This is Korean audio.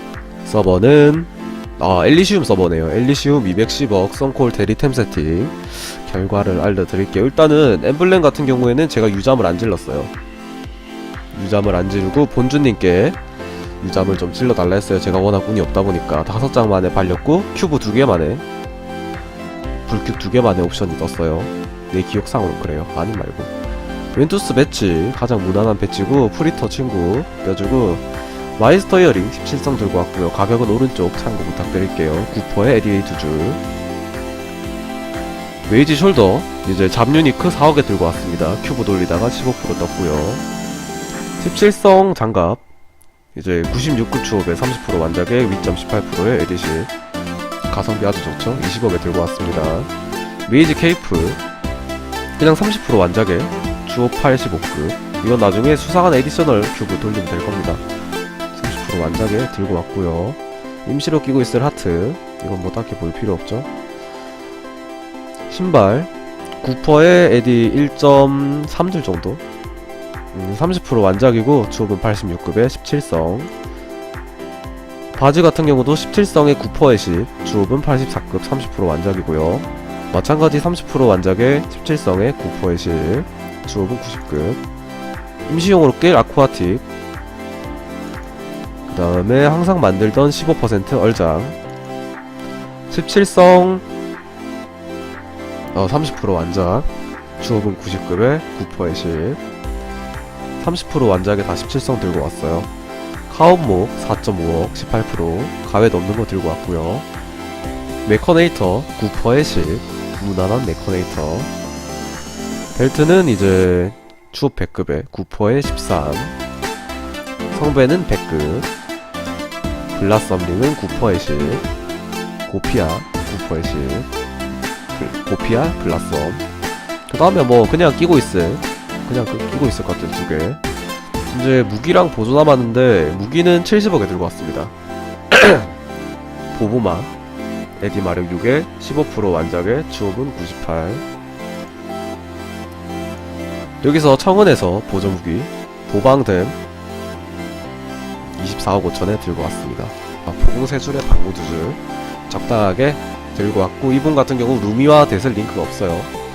서버는 아 엘리시움 서버네요. 엘리시움 210억 썬콜 대리 템 세팅 결과를 알려드릴게요. 일단은 엠블렘 같은 경우에는 제가 유잠을 안 질렀어요. 유잠을 안 지르고 본주님께 유잠을 좀 질러달라 했어요. 제가 워낙 운이 없다 보니까 다섯 장 만에 발렸고 큐브 두 개 만에 불큐 두 개 만에 옵션이 떴어요. 내 기억상으로 그래요. 아님 말고. 웬투스 배치 가장 무난한 배치고 프리터 친구 껴주고 마이스터 이어링 17성 들고 왔고요. 가격은 오른쪽 참고 부탁드릴게요. 9%에 에디에이 두줄. 웨이지 숄더 이제 잡유니크 4억에 들고 왔습니다. 큐브 돌리다가 15% 떴고요. 17성 장갑 이제 96급 추업에 30% 완작에 위점 18%의 에디실 가성비 아주 좋죠? 20억에 들고 왔습니다. 메이지 케이프 그냥 30% 완작에 주호 85급. 이건 나중에 수상한 에디셔널 큐브 돌리면 될 겁니다. 30% 완작에 들고 왔고요. 임시로 끼고 있을 하트. 이건 뭐 딱히 볼 필요 없죠. 신발. 9%에 에디 1.3줄 정도. 음, 30% 완작이고 주업은 86급에 17성. 바지 같은 경우도 17성에 9%에 10 주업은 84급 30% 완작이고요. 마찬가지 30% 완작에 17성에 9%에 10 주업은 90급. 임시용으로 낄 아쿠아틱. 그 다음에 항상 만들던 15% 얼장 17성 어, 30% 완작. 주업은 90급에 9%에 10 30% 완작에 다 17성 들고 왔어요. 카운목 4.5억 18% 가외 넘는 거 들고 왔고요. 메커네이터 9%에 10 무난한 메커네이터 벨트는 이제 추업 100급에 9%에 13 성배는 100급 블라썸링은 9%에 10 고피아 9%에 10 그- 고피아 블라썸. 그 다음에 뭐 그냥 끼고 있을 그냥 그 끼고 있을 것 같은 두개. 이제 무기랑 보조 남았는데 무기는 70억에 들고 왔습니다. 보보마 에디 마력 6에 15% 완작에 주업은 98 여기서 청은에서 보조무기 보방댐 24억 5천에 들고 왔습니다 아, 보공 3줄에 방무 2줄 적당하게 들고 왔고 이분 같은 경우 루미와 데슬 링크가 없어요